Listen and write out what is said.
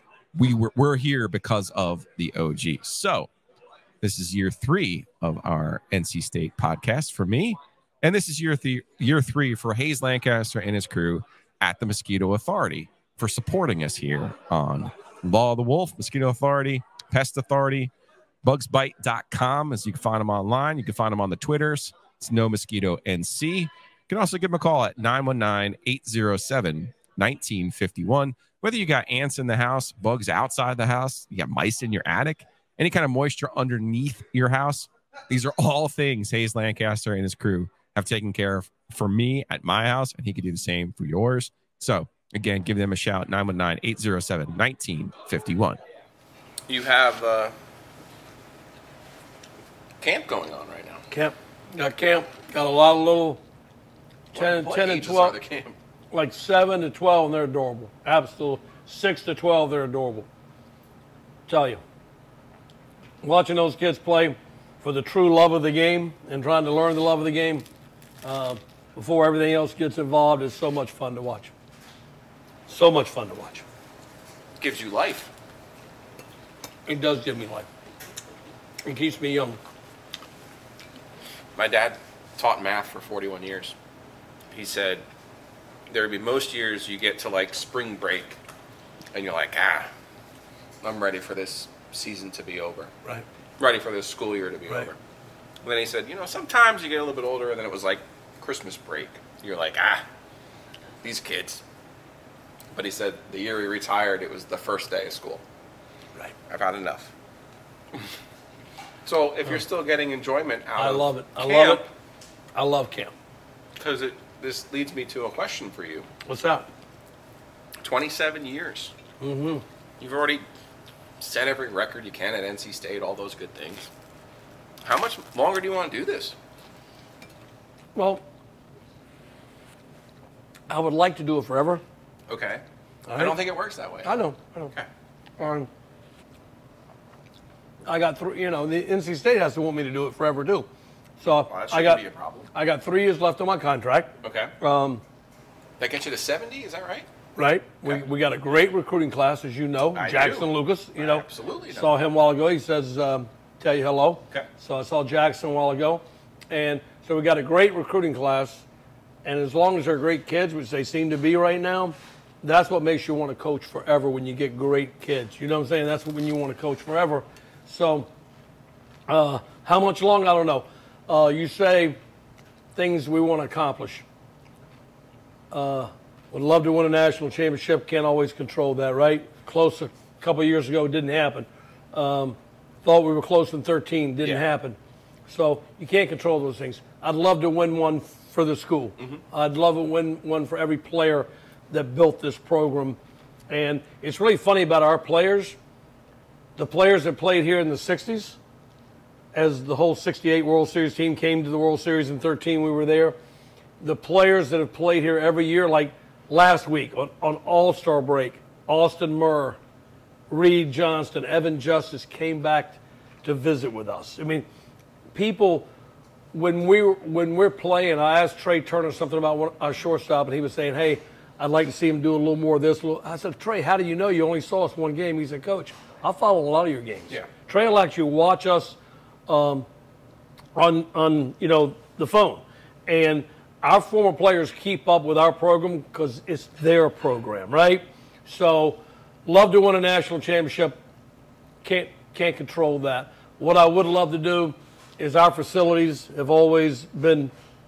we were, we're here because of the OG. So this is year three of our NC State podcast for me. And this is year, th- year three for Hayes Lancaster and his crew at the Mosquito Authority for supporting us here on Law of the Wolf, Mosquito Authority, Pest Authority, bugsbite.com, as you can find them online. You can find them on the Twitters. It's No Mosquito NC. You can also give them a call at 919 807 1951. Whether you got ants in the house, bugs outside the house, you got mice in your attic, any kind of moisture underneath your house, these are all things Hayes Lancaster and his crew have taken care of for me at my house, and he could do the same for yours. So, again, give them a shout 919 807 1951. You have uh, camp going on right now. Camp. Got camp. Got a lot of little 10, What 10 and ages are 12. the camp? Like 7 to 12, and they're adorable. Absolutely. 6 to 12, they're adorable. Tell you. watching those kids play for the true love of the game and trying to learn the love of the game uh, before everything else gets involved is so much fun to watch. So much fun to watch. Gives you life. It does give me life. It keeps me young. My dad taught math for 41 years. He said there would be most years you get to like spring break and you're like, ah, I'm ready for this season to be over. Right. Ready for this school year to be Right. over. And then he said, you know, sometimes you get a little bit older and then it was like Christmas break. You're like, ah, these kids. But he said the year he retired, it was the first day of school. Right. I've had enough. so if you're still getting enjoyment out I of love it. I love it. I love camp. because it this leads me to a question for you. What's that? 27 years. Mm-hmm. You've already set every record you can at NC State, all those good things. How much longer do you want to do this? Well, I would like to do it forever. Okay. All I right. don't think it works that way. I know. I know. Okay. Um, I got three. You know, the NC State has to want me to do it forever too. So Well, I got be a problem. I got three years left on my contract. Okay. Um, that gets you to 70, is that right? right. We, Okay. we got a great recruiting class, as you know. I Jackson do. Lucas. You I know, absolutely know. saw him a while ago. He says, um, "Tell you hello." Okay. So I saw Jackson a while ago, and so we got a great recruiting class. And as long as they're great kids, which they seem to be right now, that's what makes you want to coach forever when you get great kids. You know what I'm saying? That's when you want to coach forever. So, uh, how much long? I don't know. Uh, you say things we want to accomplish. Uh, would love to win a national championship. Can't always control that, right? Close a couple years ago, didn't happen. Um, thought we were close in 13, didn't Yeah. happen. So you can't control those things. I'd love to win one for the school. I'd love to win one for every player that built this program. And it's really funny about our players. The players that played here in the 60s, as the whole 68 World Series team came to the World Series in 13, we were there. The players that have played here every year, like last week on, on All Star break, Austin Murr, Reid Johnston, Evan Justice came back to visit with us. I mean, people, when we were- when we're playing, I asked Trey Turner something about one, our shortstop, and he was saying, "Hey, I'd like to see him do a little more of this." I said, "Trey, how do you know you only saw us one game?" He said, "Coach, I follow a lot of your games. Yeah. Trey will actually watch us um, on on you know the phone, and our former players keep up with our program because it's their program, right? So, love to win a national championship. Can't can't control that. What I would love to do is our facilities have always been,